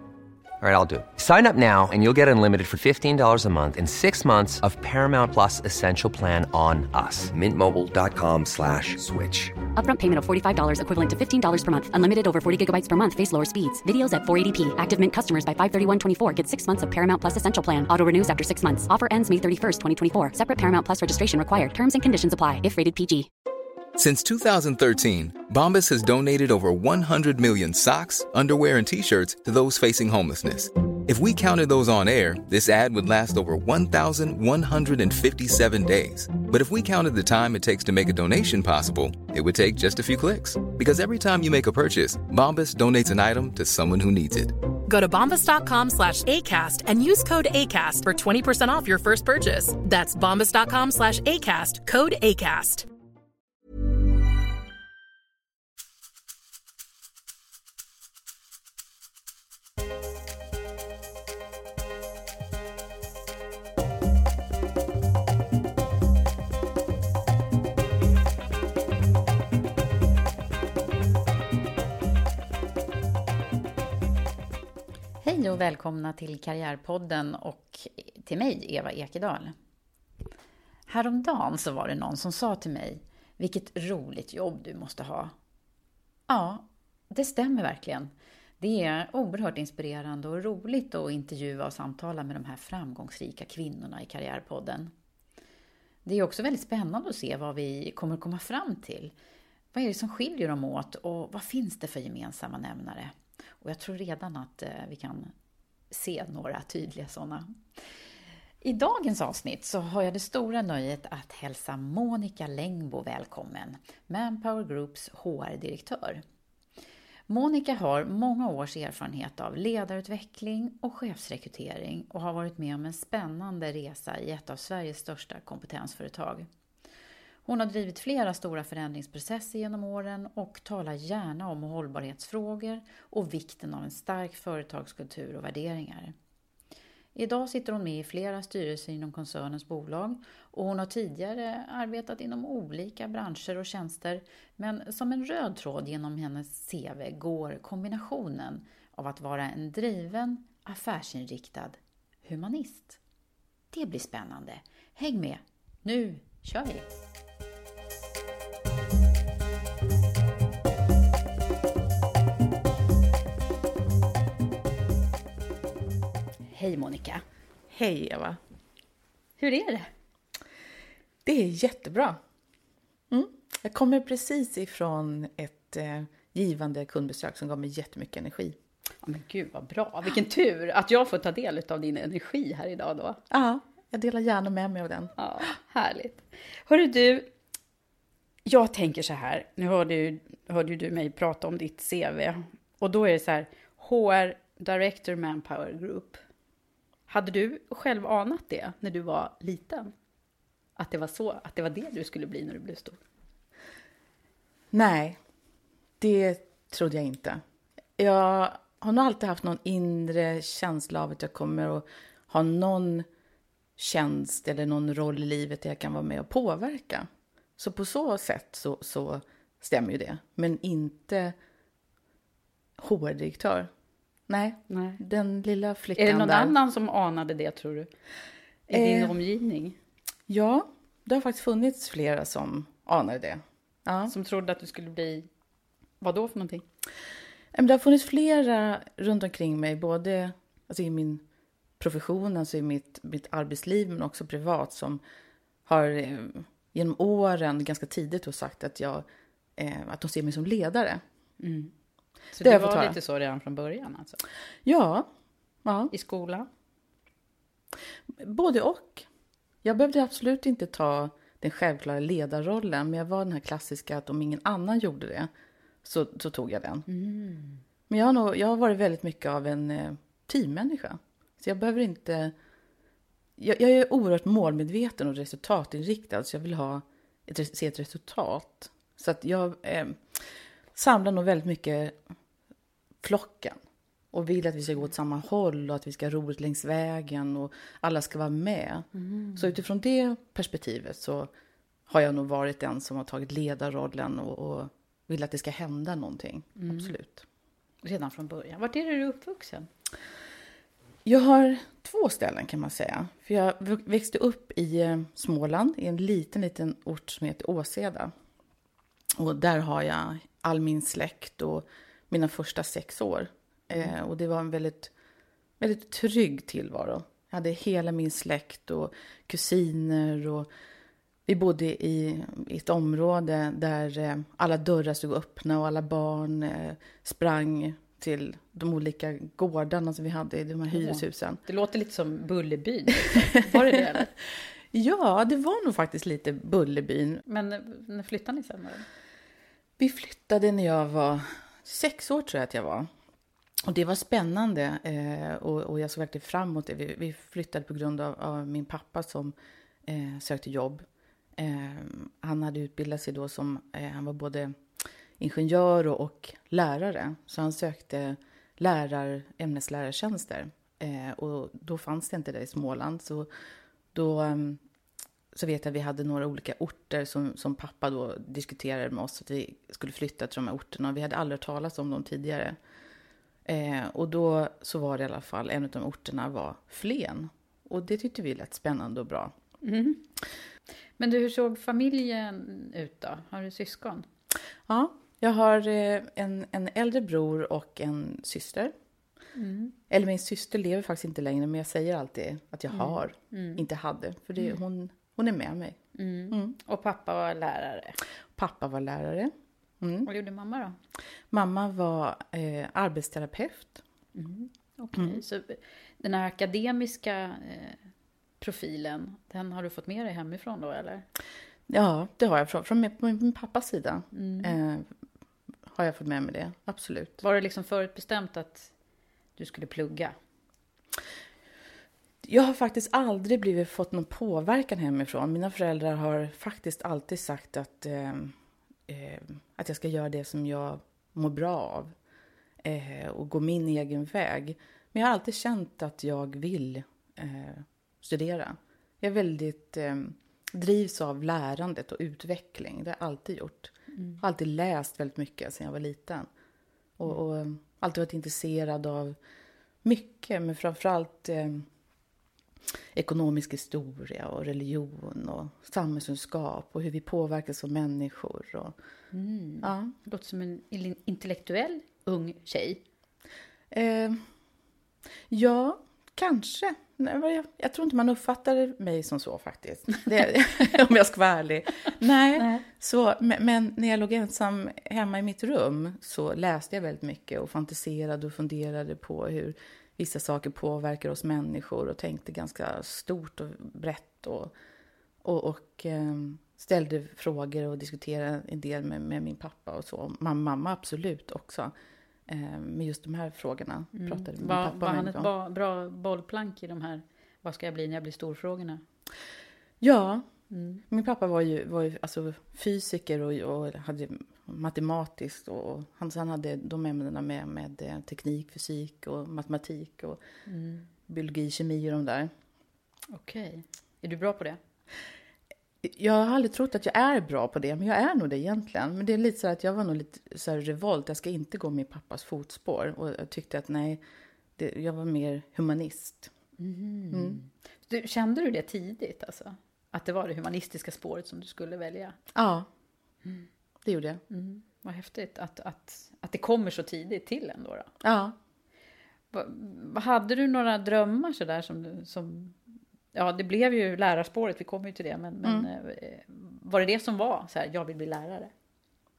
All right, I'll do. Sign up now and you'll get unlimited for $15 a month in six months of Paramount Plus Essential Plan on us. Mintmobile.com slash switch. Upfront payment of $45 equivalent to $15 per month. Unlimited over 40 gigabytes per month. Face lower speeds. Videos at 480p. Active Mint customers by 531.24 get six months of Paramount Plus Essential Plan. Auto renews after six months. Offer ends May 31st, 2024. Separate Paramount Plus registration required. Terms and conditions apply if rated PG. Since 2013, Bombas has donated over 100 million socks, underwear, and t-shirts to those facing homelessness. If we counted those on air, this ad would last over 1,157 days. But if we counted the time it takes to make a donation possible, it would take just a few clicks. Because every time you make a purchase, Bombas donates an item to someone who needs it. Go to bombas.com slash ACAST and use code ACAST for 20% off your first purchase. That's bombas.com slash ACAST, code ACAST. Hej och välkomna till Karriärpodden och till mig, Eva Ekedal. Häromdagen så var det någon som sa till mig, vilket roligt jobb du måste ha. Ja, det stämmer verkligen. Det är oerhört inspirerande och roligt att intervjua och samtala med de här framgångsrika kvinnorna i Karriärpodden. Det är också väldigt spännande att se vad vi kommer komma fram till. Vad är det som skiljer dem åt och vad finns det för gemensamma nämnare? Och jag tror redan att eh, vi kan se några tydliga sådana. I dagens avsnitt så har jag det stora nöjet att hälsa Monica Längbo välkommen, Manpower Groups HR-direktör. Monica har många års erfarenhet av ledarutveckling och chefsrekrytering och har varit med om en spännande resa i ett av Sveriges största kompetensföretag. Hon har drivit flera stora förändringsprocesser genom åren och talar gärna om hållbarhetsfrågor och vikten av en stark företagskultur och värderingar. Idag sitter hon med i flera styrelser inom koncernens bolag och hon har tidigare arbetat inom olika branscher och tjänster men som en röd tråd genom hennes CV går kombinationen av att vara en driven, affärsinriktad humanist. Det blir spännande. Häng med! Nu kör vi! Hej Monica! Hej Eva! Hur är det? Det är jättebra. Mm. Jag kommer precis ifrån ett eh, givande kundbesök som gav mig jättemycket energi. Ja, men gud vad bra! Vilken tur att jag får ta del av din energi här idag då. Ja, jag delar gärna med mig av den. Ja, härligt. Hörru du, jag tänker så här, nu hörde ju, hörde ju du mig prata om ditt CV och då är det så här, HR Director Manpower Group. Hade du själv anat det när du var liten? Att det var så, att det var det du skulle bli när du blev stor? Nej, det trodde jag inte. Jag har nog alltid haft någon inre känsla av att jag kommer att ha någon tjänst eller någon roll i livet där jag kan vara med och påverka. Så på så sätt så, så stämmer ju det. Men inte HR-direktör. Nej, Nej, den lilla flickan Är det någon där. annan som anade det tror du? I din Eh. omgivning? Ja, det har faktiskt funnits flera som anade det. Ja. Som trodde att du skulle bli, vad då för någonting? Det har funnits flera runt omkring mig, både alltså i min profession, alltså i mitt, mitt arbetsliv, men också privat, som har eh, genom åren ganska tidigt då sagt att, jag, eh, att de ser mig som ledare. Så Det det, var lite så redan från början alltså? Ja, ja, I skolan? både och. Jag behövde absolut inte ta den självklara ledarrollen. Men jag var den här klassiska att om ingen annan gjorde det så, så tog jag den. Men jag har, nog, jag har varit väldigt mycket av en eh, teammänniska. Så jag behöver inte... Jag, jag är oerhört målmedveten och resultatinriktad, så jag vill ha ett, se ett resultat. Så att jag eh, samlar nog väldigt mycket flocken och vill att vi ska gå åt samma håll och att vi ska ha roligt längs vägen och alla ska vara med. Så utifrån det perspektivet så har jag nog varit den som har tagit ledarrollen och, och vill att det ska hända någonting. Absolut. Redan från början. Vart är du uppvuxen? Jag har två ställen kan man säga. För jag växte upp i eh, Småland, i en liten, liten ort som heter Åseda. Och där har jag all min släkt och mina första sex år. Eh, och det var en väldigt, väldigt trygg tillvaro. Jag hade hela min släkt och kusiner och vi bodde i, i ett område där eh, alla dörrar stod öppna och alla barn eh, sprang till de olika gårdarna som vi hade i de här hyreshusen. Det låter lite som Bullerbyn. Var det det eller? Ja, det var nog faktiskt lite Bullerbyn. Men eh, när flyttade ni sen? då? Vi flyttade när jag var sex år tror jag att jag var. Och det var spännande eh, och, och jag såg verkligen fram emot det. Vi, vi flyttade på grund av, av min pappa som eh, sökte jobb. Eh, han hade utbildat sig då som, eh, han var både ingenjör och, och lärare. Så han sökte lärar, ämneslärartjänster. Eh, och då fanns det inte det i Småland. Så då ehm, så vet jag att vi hade några olika orter som, som pappa då diskuterade med oss att vi skulle flytta till de här orterna. Vi hade aldrig talas om dem tidigare. Eh, och då så var det i alla fall, en av de orterna var Flen. Och det tyckte vi lät spännande och bra. Men du, hur såg familjen ut då? Har du syskon? Ja, jag har eh, en, en äldre bror och en syster. Eller min syster lever faktiskt inte längre, men jag säger alltid att jag har, inte hade. För det, hon, hon är med mig. Och pappa var lärare. Pappa var lärare. Mm. Vad gjorde mamma då? Mamma var eh, arbetsterapeut. Okej, så den här akademiska eh, profilen, den har du fått med dig hemifrån då eller? Ja, det har jag från, från min, min, min pappas sida. Eh, har jag fått med mig det, absolut. Var det liksom förutbestämt att du skulle plugga? Jag har faktiskt aldrig blivit, fått någon påverkan hemifrån. Mina föräldrar har faktiskt alltid sagt att, eh, eh, att jag ska göra det som jag mår bra av. Eh, och gå min egen väg. Men jag har alltid känt att jag vill eh, studera. Jag är väldigt eh, drivs av lärandet och utveckling. Det har jag alltid gjort. Jag har alltid läst väldigt mycket sedan jag var liten. Och, och eh, alltid varit intresserad av mycket, men framförallt eh, ekonomisk historia och religion och samhällskunskap och hur vi påverkas som människor. Och, ja. Låter som en intellektuell ung tjej. Eh, ja, kanske. Nej, jag tror inte man uppfattar mig som så faktiskt. Det, om jag ska vara ärlig. Nej, Nej. Så, men, men när jag låg ensam hemma i mitt rum så läste jag väldigt mycket och fantiserade och funderade på hur vissa saker påverkar oss människor och tänkte ganska stort och brett och, och, och eh, ställde frågor och diskuterade en del med, med min pappa och så. Mamma, mamma absolut också. Eh, med just de här frågorna pratade min Var, pappa var han ett bra bollplank i de här vad ska jag bli när jag blir stor-frågorna? Ja, min pappa var ju, var ju alltså fysiker och, och hade matematiskt och han, han hade de ämnena med, med eh, teknik, fysik och matematik och biologi, kemi och de där. Okej. Är du bra på det? Jag har aldrig trott att jag är bra på det, men jag är nog det egentligen. Men det är lite så att jag var nog lite så här revolt, jag ska inte gå min pappas fotspår. Och jag tyckte att nej, det, jag var mer humanist. du kände du det tidigt alltså? Att det var det humanistiska spåret som du skulle välja? Ja, det gjorde jag. Mm. Vad häftigt att, att, att det kommer så tidigt till ändå. Då. Ja. Va, hade du några drömmar sådär som, du- som... Ja, det blev ju lärarspåret, vi kommer ju till det. Men, men eh, var det det som var så här, jag vill bli lärare?